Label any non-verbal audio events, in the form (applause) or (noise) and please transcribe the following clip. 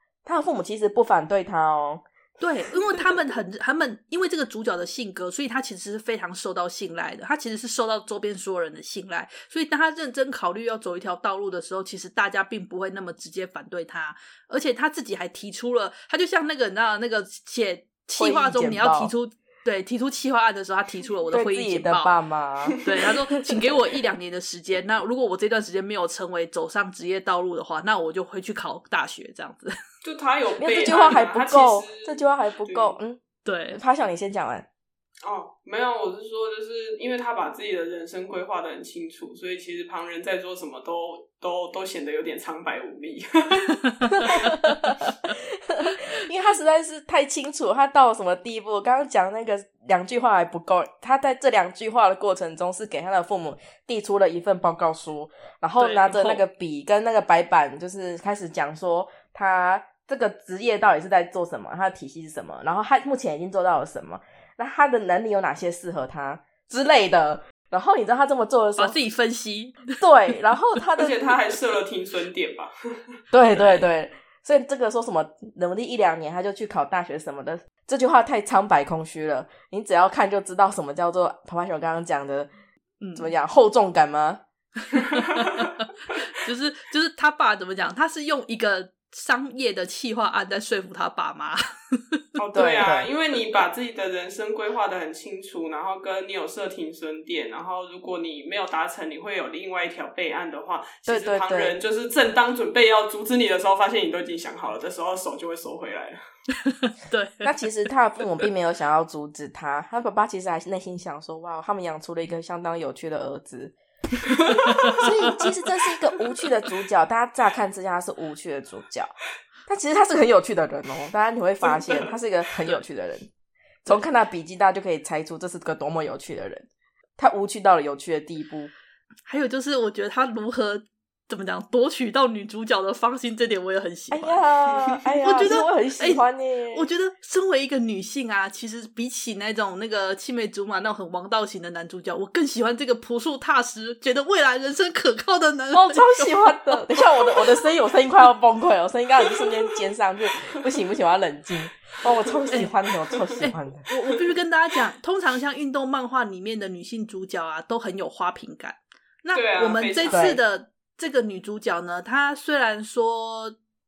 他的父母其实不反对他哦，对，因为他们很他们因为这个主角的性格，所以他其实是非常受到信赖的。他其实是受到周边所有人的信赖，所以当他认真考虑要走一条道路的时候，其实大家并不会那么直接反对他，而且他自己还提出了，他就像那个你知道那个写企划中你要提出。对，提出企划案的时候，他提出了我的会议简报。的爸妈，(laughs) 对，他说：“请给我一两年的时间。那如果我这段时间没有成为走上职业道路的话，那我就回去考大学。这样子。”就他有，没有这句话还不够，这句话还不够。嗯，对，他想你先讲完。哦，没有，我是说，就是因为他把自己的人生规划的很清楚，所以其实旁人在做什么都都都显得有点苍白无力。(laughs) 因为他实在是太清楚，他到了什么地步。刚刚讲那个两句话还不够，他在这两句话的过程中是给他的父母递出了一份报告书，然后拿着那个笔跟那个白板，就是开始讲说他这个职业到底是在做什么，他的体系是什么，然后他目前已经做到了什么。那他的能力有哪些适合他之类的？然后你知道他这么做的时候，把自己分析对，然后他的 (laughs) 而且他还设了停损点吧？(laughs) 对对对，所以这个说什么努力一两年他就去考大学什么的，这句话太苍白空虚了。你只要看就知道什么叫做跑跑熊刚刚讲的，嗯，怎么讲厚重感吗？(laughs) 就是就是他爸怎么讲？他是用一个。商业的企划案在说服他爸妈。(laughs) 哦，对啊，因为你把自己的人生规划的很清楚，然后跟你有设停损点，然后如果你没有达成，你会有另外一条备案的话，其实旁人就是正当准备要阻止你的时候，发现你都已经想好了，这时候手就会收回来了。(laughs) 对，那其实他的父母并没有想要阻止他，他爸爸其实还是内心想说：“哇，他们养出了一个相当有趣的儿子。” (laughs) 所以其实这是一个无趣的主角，大家乍看之下他是无趣的主角，但其实他是个很有趣的人哦。大家你会发现他是一个很有趣的人，从看他笔记，大家就可以猜出这是个多么有趣的人。他无趣到了有趣的地步。还有就是，我觉得他如何。怎么讲？夺取到女主角的芳心，这点我也很喜欢。哎呀，(laughs) 哎呀，我觉得我很喜欢呢、欸。我觉得身为一个女性啊，其实比起那种那个青梅竹马那种很王道型的男主角，我更喜欢这个朴素踏实、觉得未来人生可靠的男人。我超喜欢的。等一下，我的我的声音，我声音快要崩溃了，我声音刚刚已经瞬间尖上去，不行不行，我要冷静。哦，我超喜欢的，我超喜欢的。我我必须跟大家讲，通常像运动漫画里面的女性主角啊，都很有花瓶感。那我们这次的。这个女主角呢，她虽然说